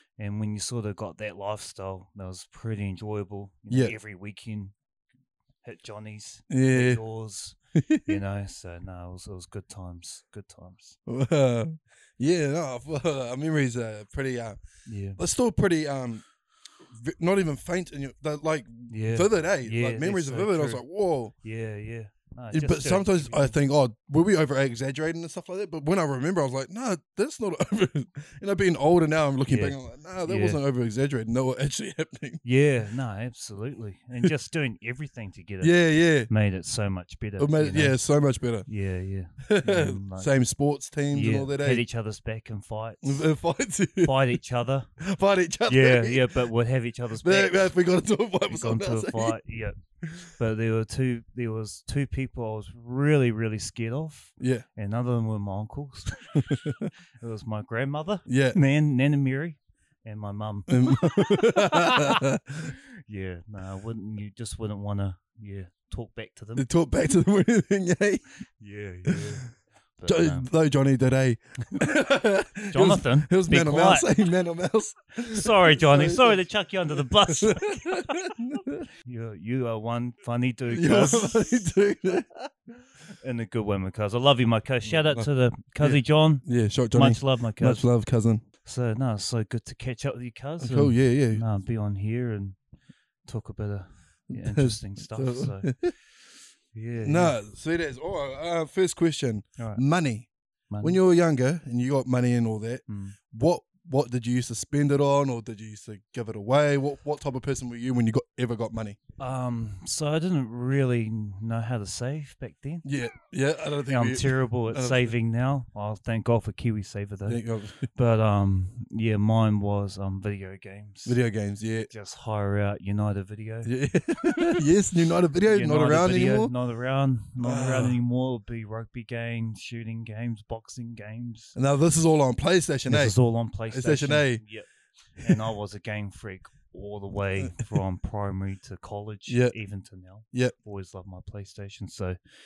And when you sort of got that lifestyle, that was pretty enjoyable. you know, Yeah. every weekend hit Johnny's, yeah. hit yours, you know. So no, it was, it was good times, good times. yeah, no, our memories are pretty. Uh, Yeah, they're still pretty um, v- not even faint and you're they're, like Yeah. vivid, eh? Yeah, like memories that's are so vivid. I was true. like, whoa. Yeah, yeah. No, Yeah, just but to- sometimes yeah. I think, oh, were we over exaggerating and stuff like that? But when I remember, I was like, no, that's not over. you know, being older now, I'm looking Yeah. back, I'm like, no, that Yeah. wasn't over exaggerating. No, what actually happening. Yeah, no, absolutely. And just doing everything to get it Yeah, yeah. made it so much better. It made you it- know? yeah, so much better. Yeah, yeah. Mm, like- Same sports teams and yeah. all that. Hit Eh? each other's back and fight. Fights, fight each other. fight each other. eh? Yeah, yeah, but we'd have each other's But back. if we got into a fight, We with got into someone a else, eh? fight. Yeah. But there were two there was two people I was really, really scared of. Yeah, And other than were my uncles. it was my grandmother, yeah. Nan Nana Mary, and my mum. Um, Yeah, no, I wouldn't you just wouldn't wanna yeah, talk back to them. they talk back to them or anything, eh? Yeah, But, Jo- um, Though Johnny did, eh? Jonathan, It was be Man or quiet. Mouse. eh? Man or Mouse. Sorry, Johnny. Sorry. Sorry to chuck you under the bus. you, you are one funny dude, You know cuz. what they do? and a good woman, cuz. I love you, my cuz. Shout out Love- to the cuzzy John. Yeah, short Johnny. Much love, my cuz. Much love, cousin. So, no, it's so good to catch up with you, cuz. Cool, and, yeah, yeah. no, be on here and talk a bit of yeah, interesting stuff. So, yeah. No, sweet as. Oh, uh, first question. yeah. All right, Money. man. When you were younger and you got money and all that, Mm. what what did you used to spend it on or did you used to give it away? What what type of person were you when you got ever got money? Um, so I didn't really know how to save back then. Yeah, yeah. I don't think I'm we- terrible at I don't saving now. I'll thank God for KiwiSaver though. think of But um, yeah, mine was um video games. video games, yeah. Just hire out United Video. yeah. yes, United Video, not United around Video, anymore. Not around. Not around Ah. anymore. It'd be rugby games, shooting games, boxing games. now this is all on PlayStation, this eh? is all on PlayStation. PlayStation A. Yep. and I was a game freak all the way from primary to college, Yep. even to now. Yep. Always loved my PlayStation. So,